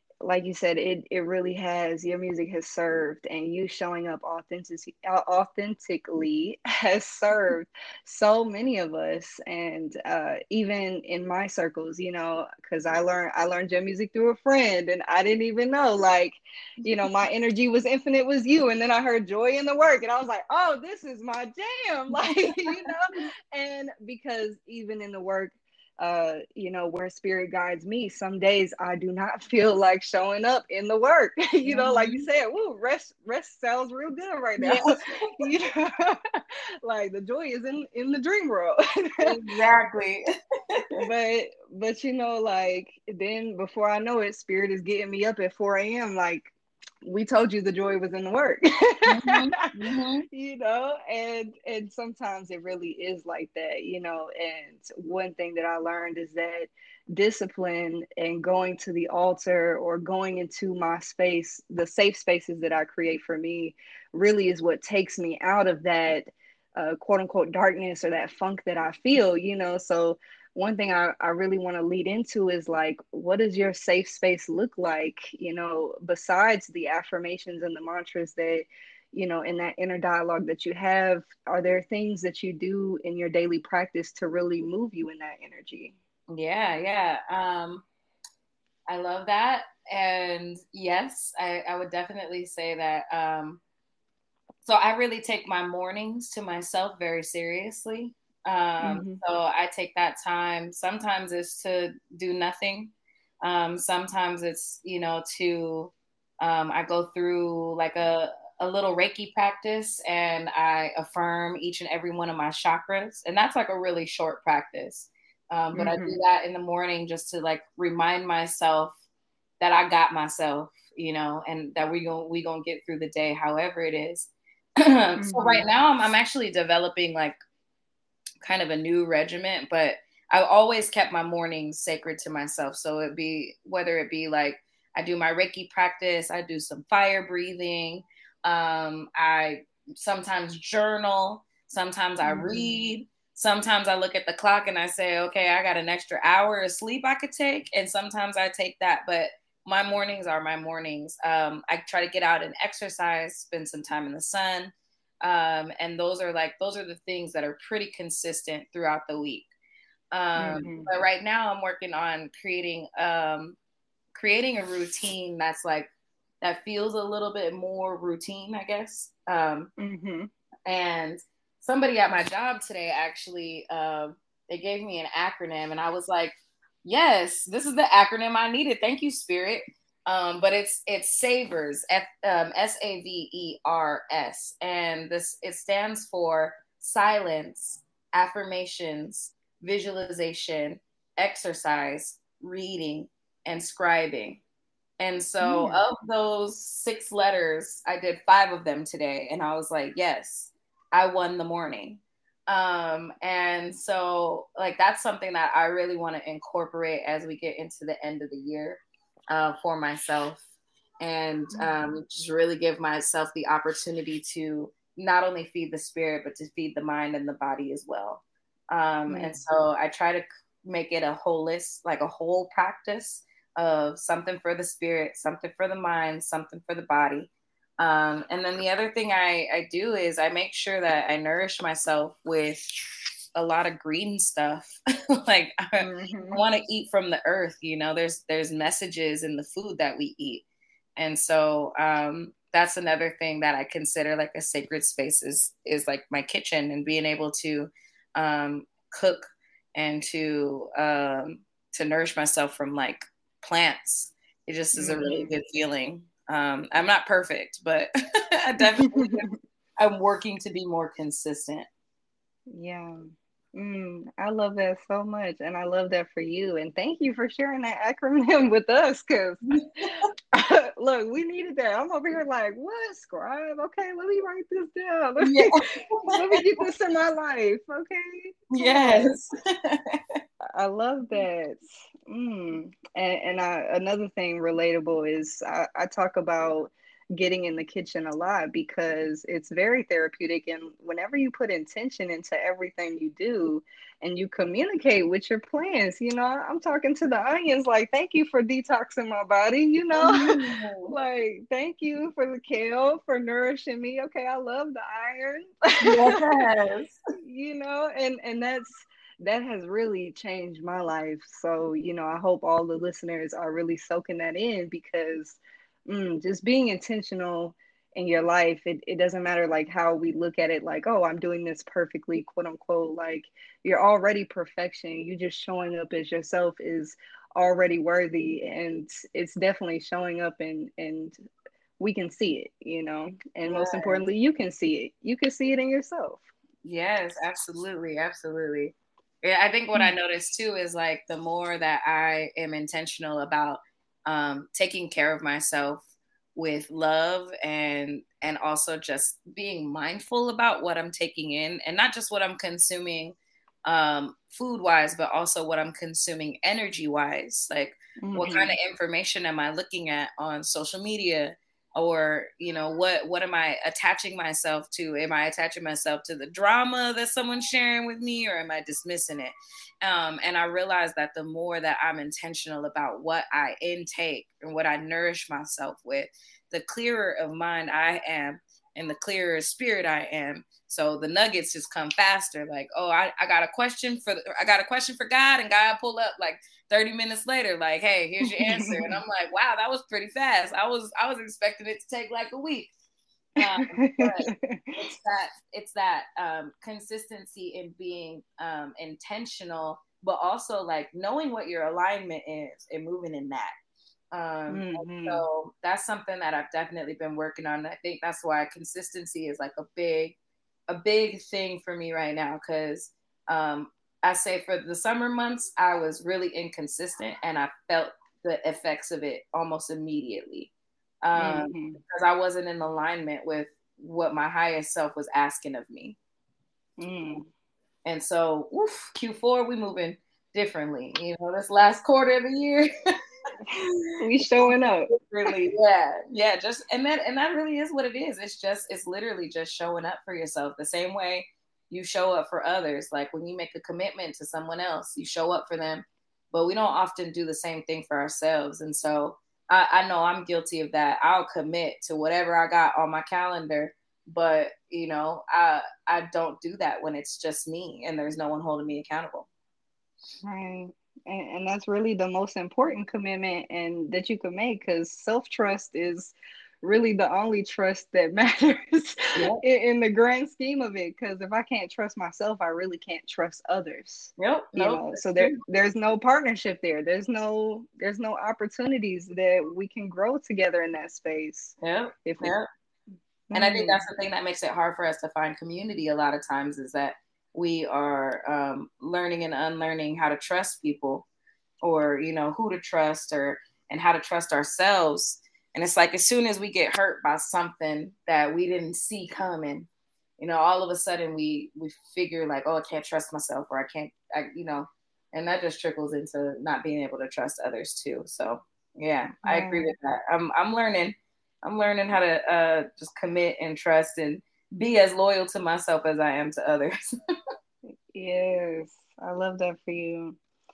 like you said, it it really has your music has served, and you showing up authentic authentically has served so many of us, and uh, even in my circles, you know, because I learned I learned your music through a friend, and I didn't even know, like, you know, my energy was infinite was you, and then I heard joy in the work, and I was like, oh, this is my jam, like, you know, and because even in the work uh, you know, where spirit guides me. Some days I do not feel like showing up in the work. you know, like you mm-hmm. said, woo, rest rest sounds real good right now. you know, like the joy is in in the dream world. exactly. but but you know, like then before I know it, spirit is getting me up at 4 a.m. like we told you the joy was in the work mm-hmm. Mm-hmm. you know and and sometimes it really is like that you know and one thing that i learned is that discipline and going to the altar or going into my space the safe spaces that i create for me really is what takes me out of that uh, quote unquote darkness or that funk that i feel you know so one thing I, I really want to lead into is like, what does your safe space look like? You know, besides the affirmations and the mantras that, you know, in that inner dialogue that you have, are there things that you do in your daily practice to really move you in that energy? Yeah, yeah. Um, I love that. And yes, I, I would definitely say that. Um, so I really take my mornings to myself very seriously. Um, mm-hmm. So I take that time. Sometimes it's to do nothing. Um, sometimes it's, you know, to, um, I go through like a, a little Reiki practice and I affirm each and every one of my chakras. And that's like a really short practice. Um, but mm-hmm. I do mm-hmm. that in the morning just to like remind myself that I got myself, you know, and that we going we gonna get through the day, however it is. mm-hmm. So right now I'm, I'm actually developing like kind of a new regiment, but I always kept my mornings sacred to myself. So it'd be whether it be like I do my Reiki practice, I do some fire breathing, um, I sometimes journal, sometimes I mm-hmm. read, sometimes I look at the clock and I say, okay, I got an extra hour of sleep I could take, and sometimes I take that, but my mornings are my mornings. Um, I try to get out and exercise, spend some time in the sun um, and those are like those are the things that are pretty consistent throughout the week um, mm-hmm. but right now i'm working on creating um, creating a routine that's like that feels a little bit more routine i guess um, mm-hmm. and somebody at my job today actually uh, they gave me an acronym and i was like yes this is the acronym i needed thank you spirit um, but it's it's Savers, um, S A V E R S, and this it stands for silence, affirmations, visualization, exercise, reading, and scribing. And so, mm. of those six letters, I did five of them today, and I was like, yes, I won the morning. Um, and so, like, that's something that I really want to incorporate as we get into the end of the year uh, for myself and um, just really give myself the opportunity to not only feed the spirit but to feed the mind and the body as well um, mm-hmm. and so i try to make it a holist like a whole practice of something for the spirit something for the mind something for the body um, and then the other thing I, I do is i make sure that i nourish myself with a lot of green stuff. like mm-hmm. I, want to eat from the earth, you know, there's there's messages in the food that we eat. And so um that's another thing that I consider like a sacred space is is like my kitchen and being able to um cook and to um to nourish myself from like plants. It just is mm-hmm. a really mm-hmm. good feeling. Um I'm not perfect, but I definitely I'm working to be more consistent. Yeah. Mm, I love that so much. And I love that for you. And thank you for sharing that acronym with us because look, we needed that. I'm over here like, what? Scribe? Okay, let me write this down. Let me, let me get this in my life. Okay. Yes. I love that. Mm. And, and I, another thing relatable is I, I talk about getting in the kitchen a lot because it's very therapeutic. And whenever you put intention into everything you do and you communicate with your plants, you know, I'm talking to the onions like, thank you for detoxing my body, you know, mm-hmm. like, thank you for the kale for nourishing me. Okay, I love the iron. Yes. you know, and and that's that has really changed my life. So, you know, I hope all the listeners are really soaking that in because mm, just being intentional in your life, it, it doesn't matter like how we look at it, like, oh, I'm doing this perfectly, quote unquote. Like, you're already perfection. You just showing up as yourself is already worthy. And it's definitely showing up and, and, we can see it, you know, and yes. most importantly, you can see it. You can see it in yourself. Yes, absolutely, absolutely. I think what I mm. noticed too is like the more that I am intentional about um, taking care of myself with love and and also just being mindful about what I'm taking in and not just what I'm consuming um, food wise, but also what I'm consuming energy wise. Like, mm-hmm. what kind of information am I looking at on social media? Or you know what what am i attaching myself to am i attaching myself to the drama that someone's sharing with me or am i dismissing it um, and i realize that the more that i'm intentional about what i intake and what i nourish myself with the clearer of mind i am and the clearer spirit I am. So the nuggets just come faster. Like, oh, I, I got a question for I got a question for God, and God pull up like 30 minutes later, like, hey, here's your answer. and I'm like, wow, that was pretty fast. I was I was expecting it to take like a week. Um, it's that it's that um, consistency in being um, intentional, but also like knowing what your alignment is and moving in that. Um, mm-hmm. so that's something that I've definitely been working on. I think that's why consistency is like a big, a big thing for me right now. Cause um, I say for the summer months, I was really inconsistent and I felt the effects of it almost immediately. Um, mm-hmm. because I wasn't in alignment with what my highest self was asking of me. Mm. And so, oof, Q4, we moving differently. You know, this last quarter of the year, we showing up. Really, yeah, yeah. Just and that and that really is what it is. It's just it's literally just showing up for yourself the same way you show up for others. Like when you make a commitment to someone else, you show up for them. But we don't often do the same thing for ourselves. And so I, I know I'm guilty of that. I'll commit to whatever I got on my calendar, but you know, I I don't do that when it's just me and there's no one holding me accountable. Right and, and that's really the most important commitment and that you can make because self-trust is really the only trust that matters yep. in, in, the grand scheme of it. Because if I can't trust myself, I really can't trust others. Yep. You nope. know, so there there's no partnership there. There's no there's no opportunities that we can grow together in that space. Yeah. If we. And I think mm. that's the thing that makes it hard for us to find community a lot of times is that we are um, learning and unlearning how to trust people or you know who to trust or and how to trust ourselves and it's like as soon as we get hurt by something that we didn't see coming you know all of a sudden we we figure like oh i can't trust myself or i can't I, you know and that just trickles into not being able to trust others too so yeah, yeah. i agree with that i'm i'm learning i'm learning how to uh just commit and trust and be as loyal to myself as I am to others. yes, I love that for you.